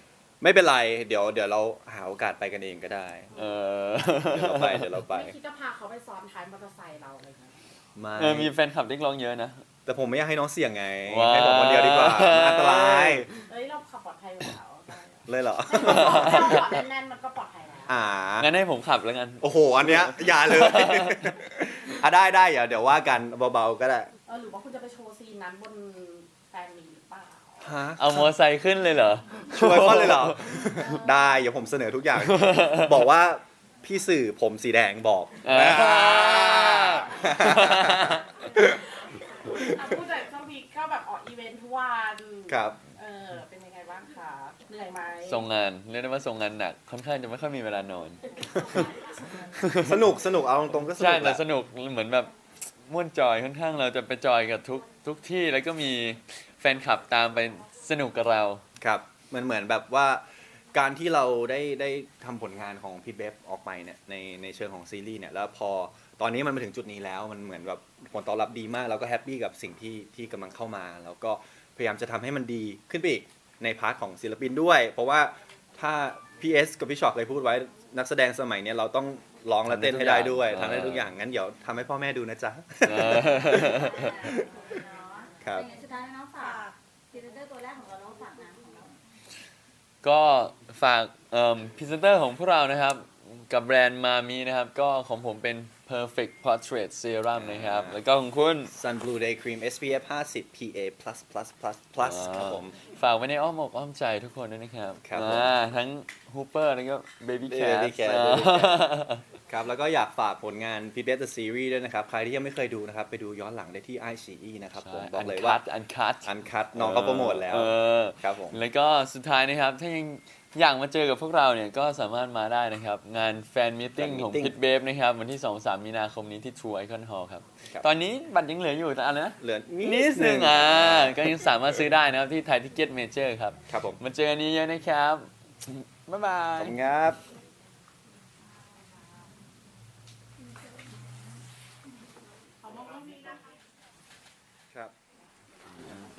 ไม่เป็นไร เดี๋ยวเดี๋ยวเราหาโอกาสไปกันเองก็ได้ เออ เดี๋ยวเราไปเดี๋ยวเราไป ไม่คิดจะพาเขาไปซ้อนท้ายมอเตอร์ไซค์เราเลยนะไม่เออมีแฟนคลับเรียกร้องเยอะนะ แต่ผมไม่อยากให้น้องเสี่ยงไง ว้าย ให้ผมคนเดียวดีกว่ามันอันตราย เอ้ยเราขับปลอดภัยอยู่แล้วได้เลยเหรอ ถ้าเราขับแน่นๆมันก็ปลอดภัยแล้ว อ่า งั้นให้ผมขับแล้วกัน โอ้โห อันเนี้ยอย่าเลย อะได้ได้เดี๋ยวเดี๋ยวว่ากันเบาๆก็ได้ เออหรือว่าคุณจะไปโชว์ซีนนั้นบนแฟนมีหรือเปล่า ฮะเอามอไซค์ขึ้นเลยเหรอช่วยเขาเลยเหรอ ได้เดี๋ยวผมเสนอทุกอย่าง บอกว่าพี่สื่อผมสีแดงบอกอ่า อะพูดแต่ช่วงนี้ก็แบบออกอีเวนท์ทุกวันครับ เออเป็นยังไงบ้างคะเหนื่อยไหมส่งงานเรียกได้ว่าส่งงานหนักค่อนข้างจะไม่ค่อยมีเวลานอน สนุกสนุกเอาตรงๆก็สนุใช่กแหแต่ละ สนุกเหมือนแบบม่วนจอยค่อนข้างเราจะไปจอยกับทุกทุกที่แล้วก็มีแฟนคลับตามไปสนุกกับเรา ครับ มันเหมือนแบบว่าการที่เราได้ได้ทำผลงานของพี่เบฟออกไปเนี่ยในในเชิงของซีรีส์เนี่ยแล้วพอตอนนี้มันมาถึงจุดนี้แล้วมันเหมือนแบบผลตอบรับดีมากเราก็แฮปปี้กับสิ่งที่ที่กำลังเข้ามา แล้วก็พยายามจะทำให้มันดีขึ้นไปอีกในพาร์ทของศิลปินด้วย เพราะว่าถ้าพี่เอสกับพี่ช็อตเคยพูดไว้นักแสดงสมัยเนี้ยเราต้องร้องและเต้นให้ได้ด้วยทำได้ทุกอย่างงั้นเดี๋ยวทำให้พ่อแม่ดูนะจ๊ะเออครับ เป็นไงสุดท้ายแล้ว ก็ฝากพรีเซนเตอร์ของพวกเรานะครับ กับแบรนด์มามีนะครับ ก็ของผมเป็น perfect portrait serum นะครับอ่าแล้วก็ของคุณ Sun Blue Day Cream SPF 50 PA plus plus plus plus ครับผม ฝากไว้ในอ้อมอกอ้อมใจทุกคนด้วยนะครับ ครับผมอ่าทั้งฮูเปอร์แล้วก็ baby cat Baby Cat อ่า Baby Cat ครับแล้วก็อยากฝากผลงาน p b s The Series ด้วยนะครับ ใครที่ยังไม่เคยดูนะครับ ไปดูย้อนหลังได้ที่ i อ e นะครับผมบอกเลยว่าอันคัดอันคัดน้องก็โปรโมทแล้วเออครับผมแล้วก็สุดท้ายนะครับถ้ายังอยากมาเจอกับพวกเราเนี่ยก็สามารถมาได้นะครับ งานแฟนมิทติ้ง Fan ของ Meeting พิทเบฟนะครับ วันที่ 2-3 มีนาคมนี้ที่ True Icon Hall ครับครับ ตอนนี้บัตรยังเหลืออยู่แต่อะไรนะเหลือนิดนึงอ่าก็ยังสามารถซื้อได้นะครับที่ไทยทิเก็ตเมเจอร์ครับ ครับผม มาเจอกันเยอะๆนะครับ บ๊ายบาขอยบคุณครับครับ